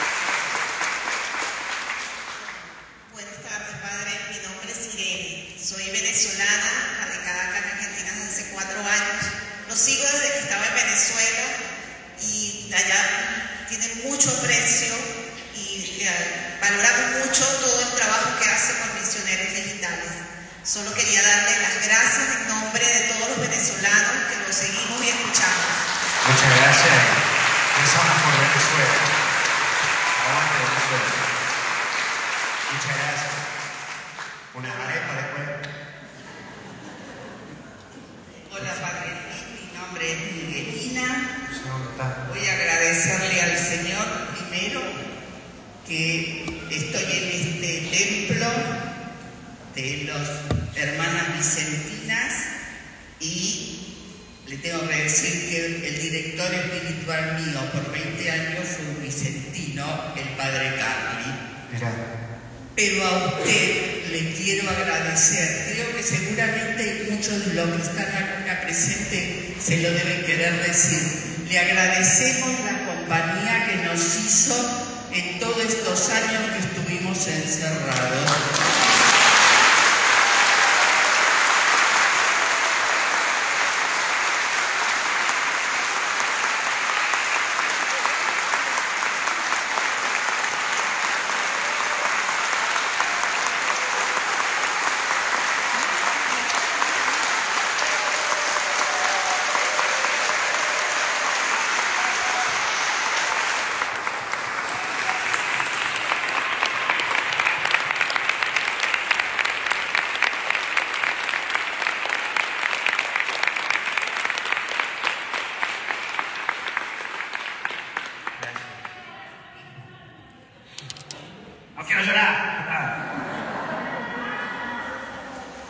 Buenas tardes, padre. Mi nombre es Irene. Soy venezolana, radicada acá en Argentina desde hace cuatro años. Lo sigo desde que estaba en Venezuela y allá tiene mucho aprecio y eh, valoramos mucho todo el trabajo que hace con misioneros digitales. Solo quería darle las gracias en nombre de todos los venezolanos que lo seguimos y escuchamos. Muchas gracias. Pensamos por Venezuela. Aguante Venezuela. Muchas gracias. Una arepa después. Hola Padre, mi nombre es Miguelina. No sé dónde está. Voy a agradecerle al Señor primero que estoy en este templo de los hermanas vicentinas y le tengo que decir que el director espiritual mío por 20 años fue un vicentino, el Padre Carli. Mirá. Pero a usted le quiero agradecer. Creo que seguramente muchos de los que están acá presentes se lo deben querer decir. Le agradecemos la compañía que nos hizo en todos estos años que estuvimos encerrados.